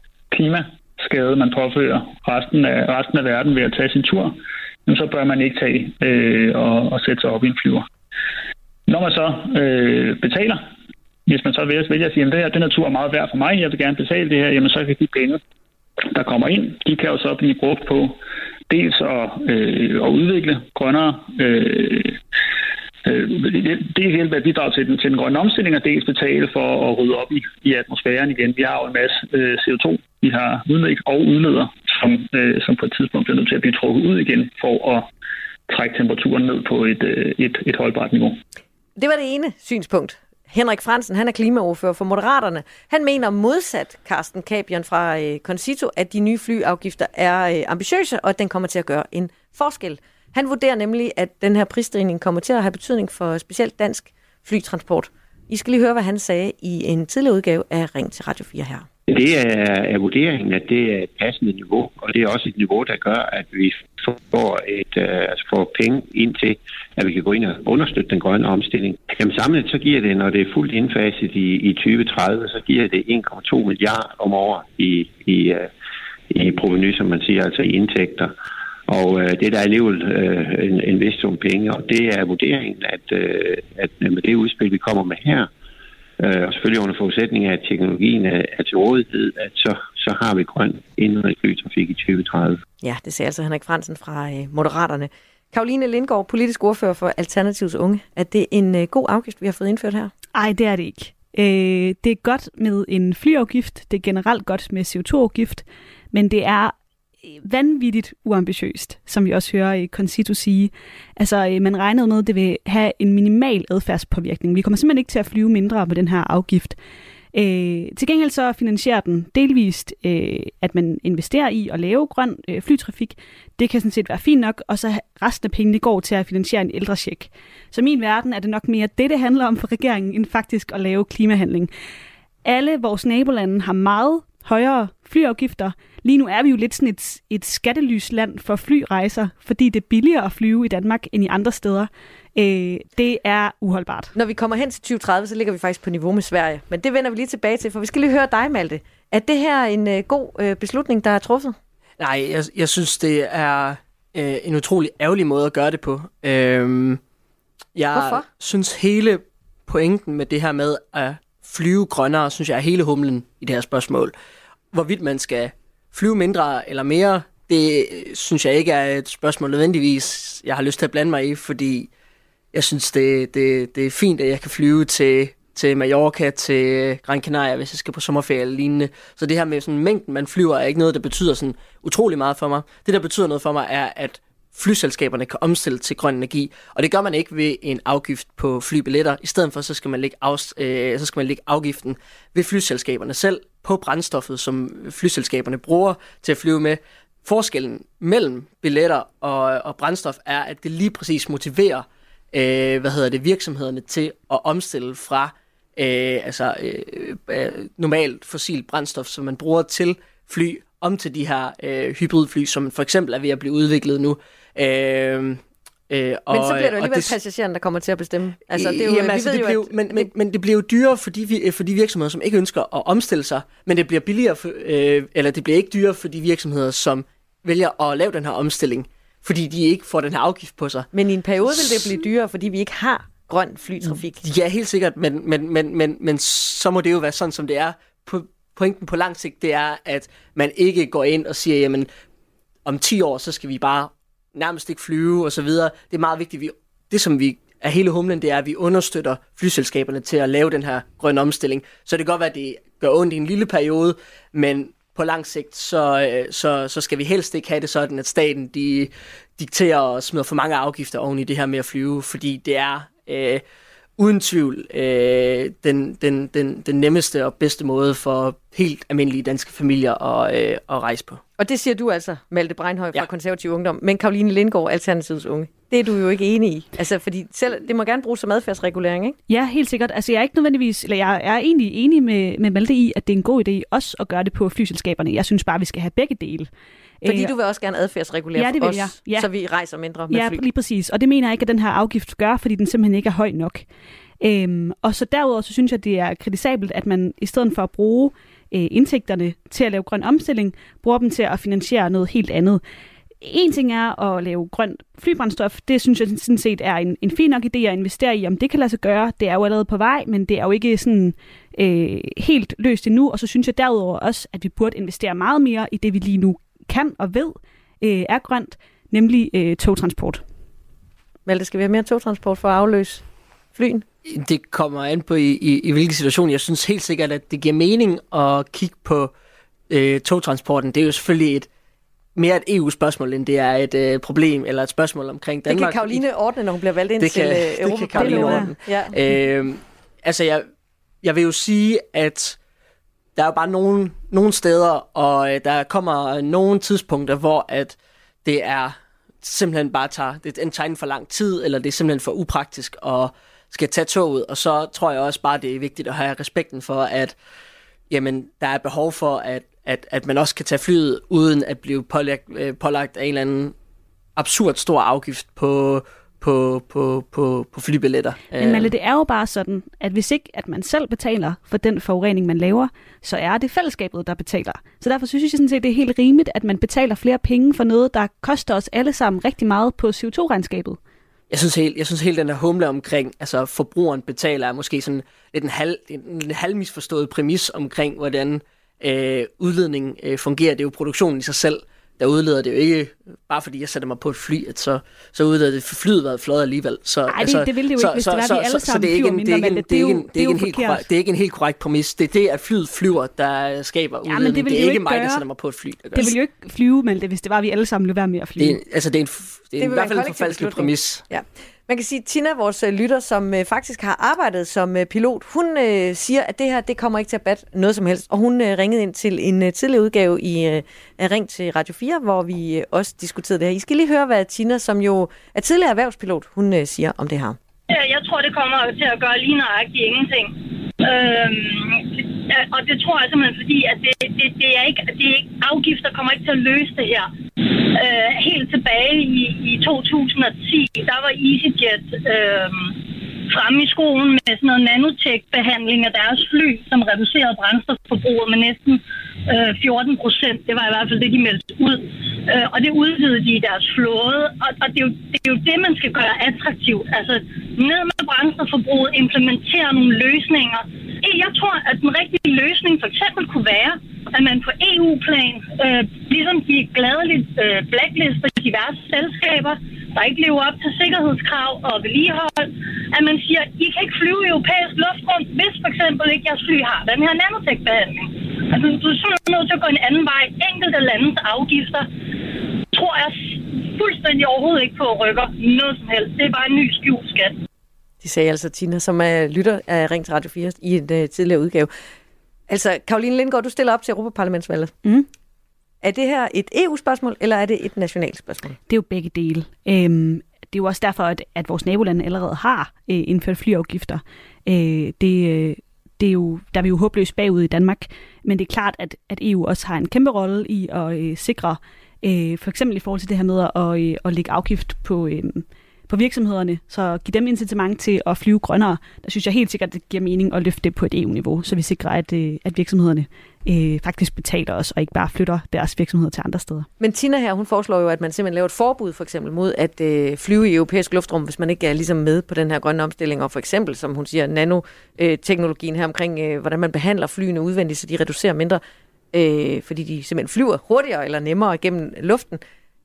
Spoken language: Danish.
klimaskade, man påfører resten af, resten af verden ved at tage sin tur, så bør man ikke tage øh, og, og sætte sig op i en flyver. Når man så øh, betaler, hvis man så vælger at sige, at den her tur er meget værd for mig, jeg vil gerne betale det her, jamen så kan de penge, der kommer ind, de kan jo så blive brugt på dels at, øh, at udvikle grønnere øh, øh, dels hjælpe at bidrage til den, til den grønne omstilling, og dels betale for at rydde op i, i atmosfæren igen. Vi har jo en masse øh, CO2, vi har udledt og udleder, som, øh, som på et tidspunkt bliver nødt til at blive trukket ud igen for at trække temperaturen ned på et, øh, et, et holdbart niveau. Det var det ene synspunkt. Henrik Fransen, han er klimaordfører for Moderaterne. Han mener modsat Carsten Kabian fra øh, Concito, at de nye flyafgifter er øh, ambitiøse, og at den kommer til at gøre en forskel. Han vurderer nemlig, at den her prisstigning kommer til at have betydning for specielt dansk flytransport. I skal lige høre, hvad han sagde i en tidligere udgave af Ring til Radio 4 her. Det er, er vurderingen, at det er et passende niveau, og det er også et niveau, der gør, at vi får, et, øh, altså får penge ind til, at vi kan gå ind og understøtte den grønne omstilling. Jamen samlet så giver det, når det er fuldt indfaset i, i 2030, så giver det 1,2 milliarder om året i, i, øh, i proveny, som man siger, altså i indtægter. Og øh, det er der alligevel øh, en, en vis sum penge, og det er vurderingen, at, øh, at med det udspil, vi kommer med her, øh, og selvfølgelig under forudsætning af, at teknologien er, er til rådighed, at så, så har vi grøn indrigs flytrafik i 2030. Ja, det siger altså Henrik Fransen fra øh, Moderaterne. Karoline Lindgaard, politisk ordfører for Alternativs Unge. Er det en øh, god afgift, vi har fået indført her? Nej, det er det ikke. Øh, det er godt med en flyafgift, det er generelt godt med CO2-afgift, men det er vanvittigt uambitiøst, som vi også hører i Concito sige. Altså, øh, man regnede med, at det vil have en minimal adfærdspåvirkning. Vi kommer simpelthen ikke til at flyve mindre med den her afgift. Øh, til gengæld så finansierer den delvist, øh, at man investerer i at lave grøn øh, flytrafik. Det kan sådan set være fint nok, og så resten af pengene går til at finansiere en ældrecheck. Så min verden er det nok mere det, det handler om for regeringen, end faktisk at lave klimahandling. Alle vores nabolande har meget højere flyafgifter. Lige nu er vi jo lidt sådan et, et skattelysland for flyrejser, fordi det er billigere at flyve i Danmark end i andre steder. Øh, det er uholdbart. Når vi kommer hen til 2030, så ligger vi faktisk på niveau med Sverige. Men det vender vi lige tilbage til, for vi skal lige høre dig, Malte. Er det her en øh, god øh, beslutning, der er truffet? Nej, jeg, jeg synes, det er øh, en utrolig ærgerlig måde at gøre det på. Øh, jeg Hvorfor? synes hele pointen med det her med at flyve grønnere, synes jeg er hele humlen i det her spørgsmål. Hvorvidt man skal flyve mindre eller mere, det synes jeg ikke er et spørgsmål nødvendigvis, jeg har lyst til at blande mig i, fordi jeg synes, det, det, det er fint, at jeg kan flyve til, til Mallorca, til Gran Canaria, hvis jeg skal på sommerferie eller lignende. Så det her med sådan mængden, man flyver, er ikke noget, der betyder sådan utrolig meget for mig. Det, der betyder noget for mig, er, at flyselskaberne kan omstille til grøn energi, og det gør man ikke ved en afgift på flybilletter. I stedet for, så skal man lægge, af, øh, så skal man lægge afgiften ved flyselskaberne selv på brændstoffet, som flyselskaberne bruger til at flyve med. Forskellen mellem billetter og, og brændstof er, at det lige præcis motiverer øh, hvad hedder det, virksomhederne til at omstille fra øh, altså, øh, øh, normalt fossilt brændstof, som man bruger til fly, om til de her øh, hybridfly, som for eksempel er ved at blive udviklet nu. Øh, øh, Men så bliver det jo alligevel det, passageren, der kommer til at bestemme. Altså, det er jo, jamen, altså, det jo, bliver, at, men, men, men det bliver jo dyrere for de, for de virksomheder, som ikke ønsker at omstille sig, men det bliver billigere, for, øh, eller det bliver ikke dyrere for de virksomheder, som vælger at lave den her omstilling fordi de ikke får den her afgift på sig. Men i en periode vil det blive dyrere, fordi vi ikke har grøn flytrafik. Ja, helt sikkert, men, men, men, men, men så må det jo være sådan, som det er. På, pointen på lang sigt, det er, at man ikke går ind og siger, jamen, om 10 år, så skal vi bare nærmest ikke flyve og så videre. Det er meget vigtigt. Vi, det, som vi er hele humlen, det er, at vi understøtter flyselskaberne til at lave den her grønne omstilling. Så det kan godt være, at det gør ondt i en lille periode, men på lang sigt, så, øh, så, så skal vi helst ikke have det sådan, at staten de dikterer og smider for mange afgifter oven i det her med at flyve, fordi det er øh, uden tvivl øh, den, den, den, den nemmeste og bedste måde for helt almindelige danske familier at, øh, at rejse på. Og det siger du altså, Malte Breinhøj fra ja. Konservativ Ungdom, men Karoline Lindgaard, Alternativets Unge. Det er du jo ikke enig i. Altså, fordi selv, det må gerne bruges som adfærdsregulering, ikke? Ja, helt sikkert. Altså, jeg er ikke nødvendigvis, eller jeg er egentlig enig med, med Malte i, at det er en god idé også at gøre det på flyselskaberne. Jeg synes bare, vi skal have begge dele. Fordi du vil også gerne adfærdsregulere ja, det vil os, jeg. Ja. så vi rejser mindre med ja, fly. lige præcis. Og det mener jeg ikke, at den her afgift gør, fordi den simpelthen ikke er høj nok. Øhm, og så derudover, så synes jeg, det er kritisabelt, at man i stedet for at bruge øh, indtægterne til at lave grøn omstilling, bruger dem til at finansiere noget helt andet. En ting er at lave grøn flybrændstof. Det synes jeg sådan set er en, en fin nok idé at investere i, om det kan lade sig gøre. Det er jo allerede på vej, men det er jo ikke sådan øh, helt løst endnu. Og så synes jeg derudover også, at vi burde investere meget mere i det, vi lige nu kan og ved øh, er grønt, nemlig øh, togtransport. Malte, skal vi have mere togtransport for at afløse flyen? Det kommer an på, i, i, i hvilken situation. Jeg synes helt sikkert, at det giver mening at kigge på øh, togtransporten. Det er jo selvfølgelig et mere et EU-spørgsmål, end det er et øh, problem eller et spørgsmål omkring Danmark. Det kan Karoline ordne, når hun bliver valgt ind det til kan, øh, Det kan Karoline ordne. Ja. Øh, altså, jeg, jeg vil jo sige, at der er jo bare nogle, nogle steder, og øh, der kommer nogle tidspunkter, hvor at det er simpelthen bare tager, det er enten for lang tid, eller det er simpelthen for upraktisk at skal tage toget, og så tror jeg også bare, det er vigtigt at have respekten for, at jamen, der er behov for, at, at, at man også kan tage flyet, uden at blive pålagt, øh, pålagt af en eller anden absurd stor afgift på, på, på, på, på flybilletter. Men Malle, det er jo bare sådan, at hvis ikke at man selv betaler for den forurening, man laver, så er det fællesskabet, der betaler. Så derfor synes jeg sådan set, det er helt rimeligt, at man betaler flere penge for noget, der koster os alle sammen rigtig meget på CO2-regnskabet. Jeg synes helt, jeg synes helt den der humle omkring, altså forbrugeren betaler er måske sådan lidt en halv, en, en halv misforstået præmis omkring, hvordan øh, udledning øh, fungerer. Det er jo produktionen i sig selv, der udleder det jo ikke, bare fordi jeg sætter mig på et fly, at så, så udleder det, for flyet været flot alligevel. Så, Nej, det, altså, det ville det jo ikke, hvis det var, vi alle sammen flyver mindre, men det, det, er det, er jo helt korrekt, det er ikke en helt korrekt præmis. Det er det, at flyet flyver, der skaber ja, udledning. Det, det, er ikke mig, gøre. der sætter mig på et fly. Der det vil jo ikke flyve, men det, hvis det var, vi alle sammen løb være med at flyve. Det er, altså, det er, en, det er det en, i hvert fald en forfalskelig præmis. Ja. Man kan sige, at Tina, vores øh, lytter, som øh, faktisk har arbejdet som øh, pilot, hun øh, siger, at det her det kommer ikke til at batte noget som helst. Og hun øh, ringede ind til en øh, tidlig udgave i øh, Ring til Radio 4, hvor vi øh, også diskuterede det her. I skal lige høre, hvad Tina, som jo er tidligere erhvervspilot, hun øh, siger om det her. Jeg tror, det kommer til at gøre lige nøjagtigt ingenting. Øhm, og det tror jeg simpelthen, fordi at det, det, det, er ikke, det er ikke, afgifter kommer ikke til at løse det her. Øh, helt tilbage i, i 2010, der var EasyJet øh, fremme i skolen med sådan noget nanotech-behandling af deres fly, som reducerede brændstofforbruget med næsten øh, 14 procent. Det var i hvert fald det, de meldte ud. Øh, og det udvidede de i deres flåde. Og, og det, er jo, det er jo det, man skal gøre attraktivt. Altså ned med brændstofforbruget, implementere nogle løsninger. Eh, jeg tror, at den rigtige løsning for eksempel kunne være, at man på EU-plan, øh, ligesom de gladeligt øh, blacklister diverse selskaber, der ikke lever op til sikkerhedskrav og vedligehold, at man siger, I kan ikke flyve i europæisk luftrum, hvis for eksempel ikke jeres fly har den her nanotech-behandling. Altså, du simpelthen nødt til at gå en anden vej. Enkelte landes afgifter tror jeg fuldstændig overhovedet ikke på rykker noget som helst. Det er bare en ny skjult skat. De sagde altså Tina, som er lytter af Ring til Radio 4 i en uh, tidligere udgave. Altså, Karoline Lindgaard, du stiller op til Europaparlamentsvalget. Mm. Er det her et EU-spørgsmål, eller er det et nationalt spørgsmål? Det er jo begge dele. Øhm, det er jo også derfor, at, at vores nabolande allerede har øh, indført flyafgifter. Øh, det, øh, det er jo, der er vi jo håbløst bagud i Danmark, men det er klart, at, at EU også har en kæmpe rolle i at øh, sikre, øh, for eksempel i forhold til det her med at, øh, at lægge afgift på, øh, på virksomhederne, så give dem incitament til at flyve grønnere. Der synes jeg helt sikkert, at det giver mening at løfte det på et EU-niveau, så vi sikrer, at, øh, at virksomhederne øh, faktisk betaler os, og ikke bare flytter deres virksomheder til andre steder. Men Tina her, hun foreslår jo, at man simpelthen laver et forbud for eksempel mod at øh, flyve i europæisk luftrum, hvis man ikke er ligesom med på den her grønne omstilling, og for eksempel, som hun siger, nanoteknologien her omkring, øh, hvordan man behandler flyene udvendigt, så de reducerer mindre, øh, fordi de simpelthen flyver hurtigere eller nemmere gennem luften.